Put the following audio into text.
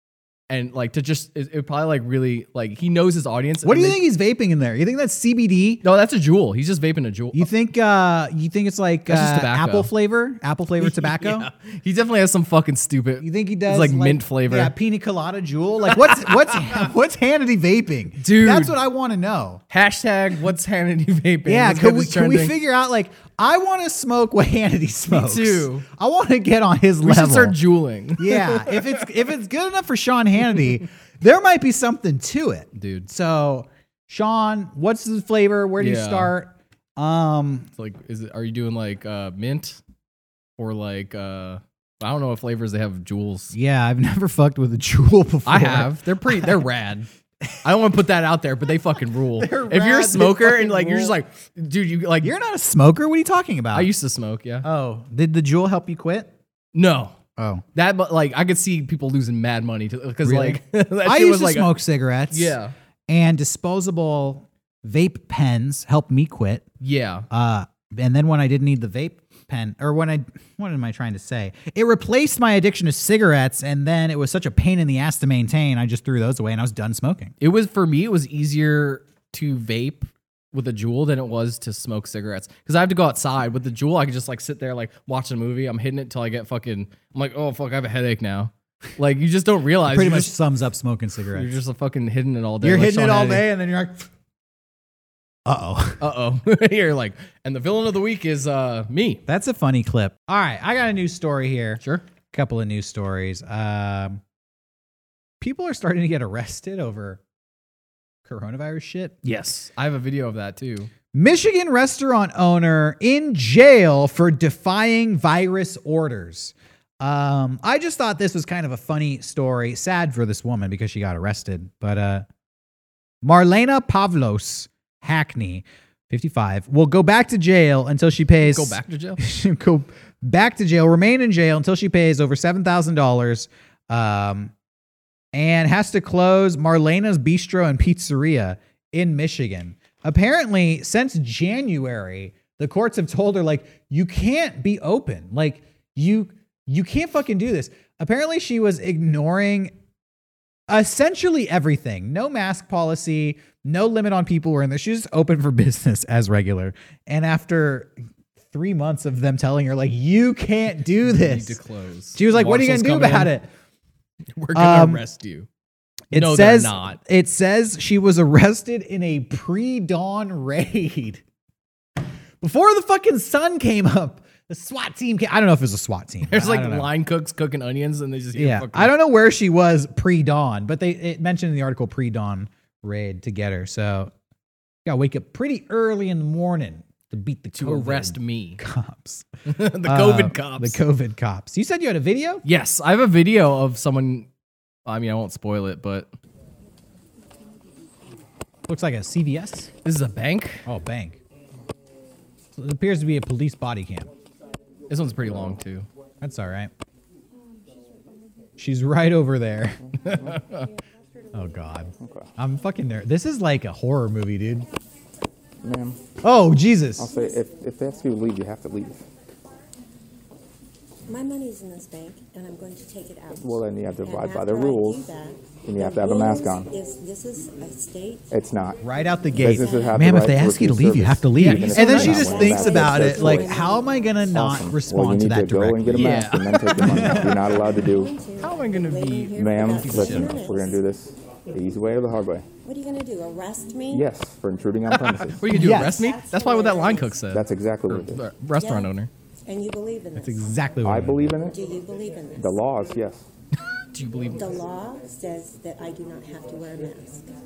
and like to just it, it probably like really like he knows his audience. what do and you they- think he's vaping in there? You think that's CBD? No, that's a jewel. He's just vaping a jewel. You think uh you think it's like That's just uh, tobacco. apple flavor, apple flavor tobacco? Yeah. He definitely has some fucking stupid. You think he does like mint flavor. Yeah, pina colada jewel. Like what's what's what's Hannity vaping, Dude. That's what I want to know. Hashtag what's Hannity vaping? Yeah, Let's get can we this can we trending. figure out like I want to smoke what Hannity smokes. too. I want to get on his We level. should start jeweling. yeah, if it's if it's good enough for Sean Hannity, there might be something to it, Dude. So, Sean, what's the flavor? Where do you Yeah. start? Um, It's like, is it? Are you doing like uh, mint or like uh, I don't know what flavors they have of jewels. yeah, I've never fucked with a jewel before. I have. They're pretty. They're rad. I don't want to put that out there, but they fucking rule. if They're you're rad, a they smoker fucking and like you're just rule. like, dude, you like You're not a smoker. What are you talking about? I used to smoke. Yeah. oh, did the jewel help you quit? no. Oh, That, but like, I could see people losing mad money to because Really? like that I shit used was to like a- smoke cigarettes. yeah, and disposable vape pens helped me quit. yeah. Uh, and then when I didn't need the vape pen, or when I, what am I trying to say? It replaced my addiction to cigarettes, and then it was such a pain in the ass to maintain. I just threw those away, and I was done smoking. It was for me. It was easier to vape with a jewel than it was to smoke cigarettes because I have to go outside. With the jewel, I can just like sit there like watch a movie. I'm hitting it till I get fucking. I'm like, oh fuck, I have a headache now. Like you just don't realize. Pretty you're much just, sums up smoking cigarettes. you're just fucking hitting it all day. You're like hitting Sean it all Hannity. day, and then you're like, uh oh. Uh oh. You're like, and the villain of the week is uh me. That's a funny clip. All right, I got a new story here. Sure. couple of news stories. Um, people are starting to get arrested over coronavirus shit. Yes, I have a video of that too. Michigan restaurant owner in jail for defying virus orders. Um, I just thought this was kind of a funny story. Sad for this woman because she got arrested. But uh, Marlena Pavlos Hackney, 55, will go back to jail until she pays. Go back to jail. She'll go back to jail, remain in jail until she pays over seven thousand dollars, um, and has to close Marlena's Bistro and Pizzeria in Michigan. Apparently, since January, the courts have told her like you can't be open, like you you can't fucking do this. Apparently, she was ignoring essentially everything. No mask policy, no limit on people wearing this. She's just open for business as regular. And after three months of them telling her, like, you can't do Need to this, close. she was like, what are you going to do Marshals about coming in. it? We're gonna Um, arrest you. It no, says they're not. it says she was arrested in a pre-dawn raid before the fucking sun came up. The SWAT team came. I don't know if it was a SWAT team. There's I- I like don't know. line cooks cooking onions, and they just hear Yeah, Fucking, I don't know where she was pre-dawn, but they it mentioned in the article pre-dawn raid to get her. So, gotta wake up pretty early in the morning to beat the to COVID arrest me. cops. the Uh, COVID cops. The COVID cops. You said you had a video. yes, I have a video of someone. I mean, I won't spoil it, but Looks like a CVS. this is a bank. Oh, bank. So it appears to be a police body cam. This one's pretty long too. That's all right. She's right over there. oh God, I'm fucking there. This is like a horror movie, dude. Ma'am, Oh Jesus. I'll say if, if they ask you to leave, you have to leave. My money's in this bank, and I'm going to take it out. Well, then you have to And abide by after the I do rules, that, and you have the to have a mask rules on. Is, this is a state. It's not. right out the gate. Businesses have Ma'am, the if they right to ask you to refuse leave, you service, have to leave. even if and then it's she not just one thinks basket, about that's it like, fine. how am I going to not Awesome. respond well, you to need that to go directly? and get a mask Yeah. and then take your money. You're not allowed to do. How am I gonna be- Ma'am, listen, we're going to do this the easy way or the hard way. What are you going to do? Arrest me? Yes, for intruding on premises. What are you gonna do? Yes. Arrest me? That's probably what that line cook said. That's exactly Or, what it is. uh, restaurant Yeah. owner. And you believe in this? That's exactly what I I'm- believe in it. Do you believe in this? The laws, yes. Oh Do you believe? The law says that I do not have to wear a mask.